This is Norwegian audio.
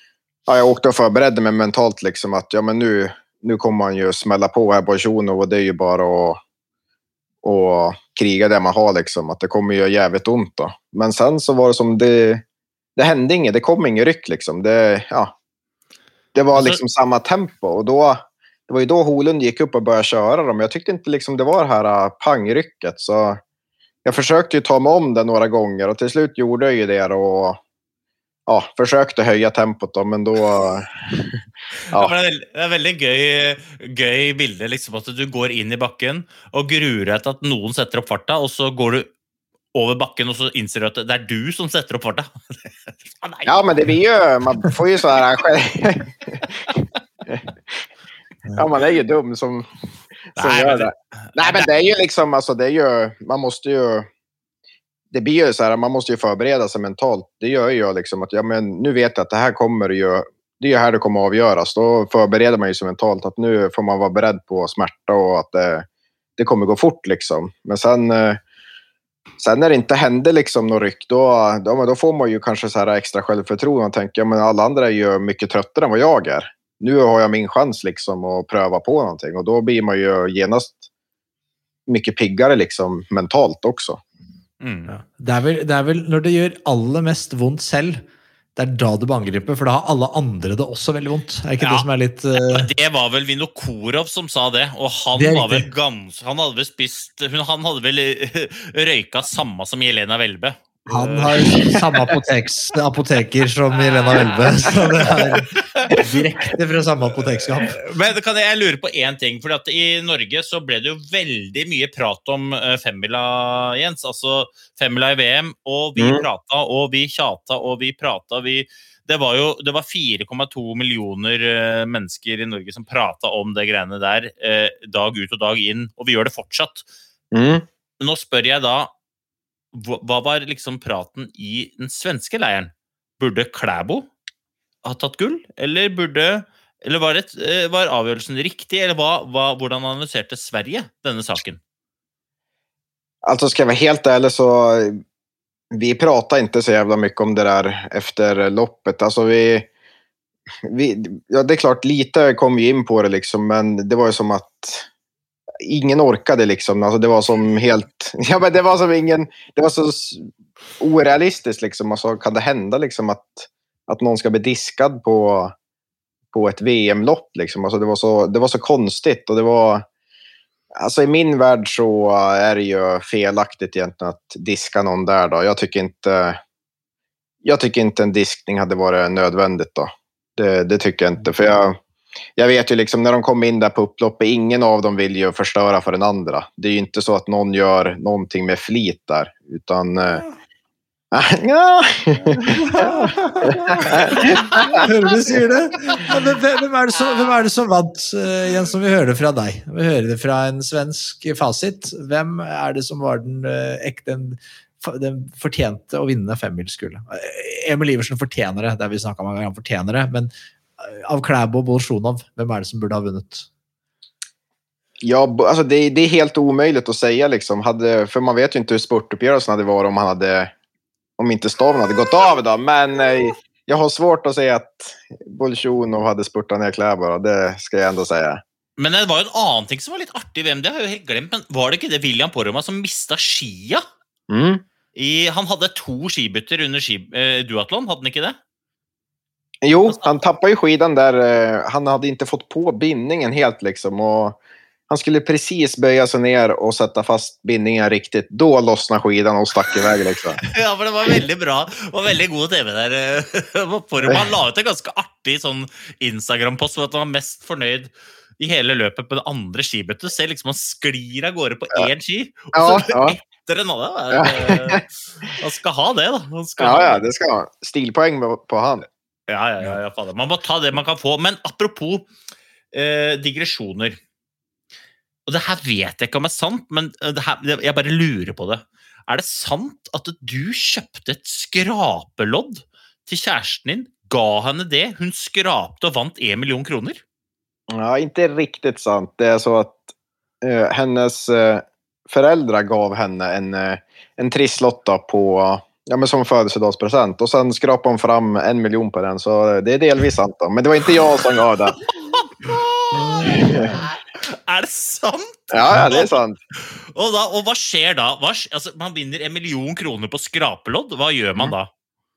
ja, jag åkte och förberedde mig mentalt liksom att ja, men nu, nu kommer han ju smälla på här Bolsjuno och det är ju bara att och kriga det man har liksom. Att det kommer jo jävligt ont då. Men sen så var det som det, det hände inget, det kom ingen ryck liksom. Det, ja, det var Alltså- liksom samma tempo och då, det var ju då Holund gick upp och började köra dem. Jag tyckte inte liksom det var det här pangrykket, pangrycket så jag försökte ju ta mig om det några gånger och till slut gjorde jag ju det och ja, å høye tempot da, men då... Ja. men Det, er veldig, det er veldig gøy, gøy bilde, liksom at du går inn i bakken og gruer deg til at noen setter opp farta, og så går du over bakken og så innser du at det er du som setter opp farta. Ah. Ja, men det blir jo man får jo sånn her. Ja, man er jo dum som, som Nei, gjør det. det- Nej, men det er jo liksom, altså, det er jo, man må jo Det blir ju så här, man måste ju förbereda sig mentalt. Det gör jo jag liksom att, ja men nu vet jag att det här kommer ju, det är ju här det kommer å avgöras. Då förbereder man ju sig mentalt att nu får man vara beredd på smärta och att det, det kommer gå fort liksom. Men sen, eh, sen när det inte händer liksom något ryck, då, då, då får man ju kanske så här extra självförtroende och tänker, ja men alla andra är ju mycket tröttare än vad jag är. Nu har jag min chans liksom att pröva på någonting och då blir man ju genast mycket piggare liksom mentalt också. Mm. Ja. Det, er vel, det er vel når det gjør aller mest vondt selv, det er da du må angripe, for da har alle andre det også veldig vondt. Er ikke Ja. det som er litt Uh... Det var vel Vinokorov som sa det, og han Det var vel gans... Han hadde vel spist Han hadde vel røyka samme som Jelena Welbe. Han har samme apoteks, apoteker som Jelena Welbe, så det er direkte fra samme apotekskap. Men kan jeg, jeg lurer på én ting. For at I Norge så ble det jo veldig mye prat om eh, femmila, Jens. Altså femmila i VM. Og vi Mm. prata og vi tjata og vi prata. Vi, det var jo 4,2 millioner eh, mennesker i Norge som prata om det greiene der eh, dag ut og dag inn. Og vi gjør det fortsatt. Mm. Nå spør jeg da hva var liksom praten i den svenske leiren? Burde Klæbo ha tatt gull, eller burde eller var, det, eh, var avgjørelsen riktig, eller hva, hva, hvordan analyserte Sverige denne saken? Altså, skal jeg være helt ærlig, så vi pratet ikke så jævla mye om det der efter loppet. Altså, vi, vi, ja, det er klart, lite kom vi inn på det liksom, men det var jo som at ingen orkade liksom. Alltså det var som helt, ja men det var som ingen, det var så urealistisk, liksom. Altså, kan det hende, liksom att, att någon ska bli diskad på, på ett VM-lopp liksom? Alltså det var så, det så konstigt och det var, Alltså i min värld så är det ju felaktigt egentligen att diska någon där då. Jag tycker inte, jag tycker inte en diskning hade varit nödvändigt då. Det, det tycker jag inte. För jag, jag vet ju liksom när de kom in där på upploppet, ingen av dem vill ju förstöra för den andra. Det är ju inte så att någon gör någonting med flit där, utan... eh, ja. Hører du sier det? Men hvem, er det som, hvem er det som vant, eh, Jens, som vi hører det fra deg? Vi hører det fra en svensk fasit. Hvem er det som var den eh, ekte den, fortjente å vinne femmilsgullet? Eh, Emil Iversen fortjener det, det har vi snakka om mange ganger, han fortjener det. Men av Klæbo og Bolsjunov, hvem er det som burde ha vunnet? Ja, altså det, det er helt umulig å si, liksom. Hadde, for man vet jo ikke hvordan sportoppgjørelsen hadde vært om han hade, om inte stormen hade gått av da, Men eh, jag har svårt att säga att Bolsjunov hade spurtat ner Klæbo. Det ska jag ändå säga. Men det var jo en annen ting som var litt artig i VM, det har jeg jo helt glemt, men var det ikke det William Poroma som mista skia? Mm. I, han hadde to skibytter under ski, eh, duatlon, hadde han ikke det? Jo, han tappa jo skidan der. eh, Han hadde ikke fått på bindningen helt liksom. Och han skulle precis böja sig ner och sätta fast bindningen riktigt. Då lossnade skidan och stack iväg liksom. Ja, for det var veldig bra og veldig god TV der. eh, la ut en ganske artig sånn Instagram-post om at han var mest fornøyd i hele løpet på det andre skibøttet. Du ser liksom han sklir av gårde på én ski, og Ja, så ja. etter en annen. Han skal ha det, da. Ja, ja, det skal han. Stilpoeng på han. Ja, ja, ja, ja fader. Man må ta det man kan få. Men apropos eh, digresjoner. Og det her vet jeg ikke om er sant, men det her, jeg bare lurer på det. Er det sant at du kjøpte et skrapelodd til kjæresten din, ga henne det. Hun skrapte og vant én million kroner. Ja, ikke riktig sant. Det er så at eh, hennes eh, foreldre gav henne en, eh, en trisslott på, ja, men som födelsedagspresent. Og så skrapte hun fram en million på den. Så det er delvis sant. da. Men det var ikke jeg som gav den. Er det sant? Ja, ja, det er sant. Og, da, og hva skjer da? Hva, altså, man vinner en million kroner på skrapelodd. Hva gjør man da?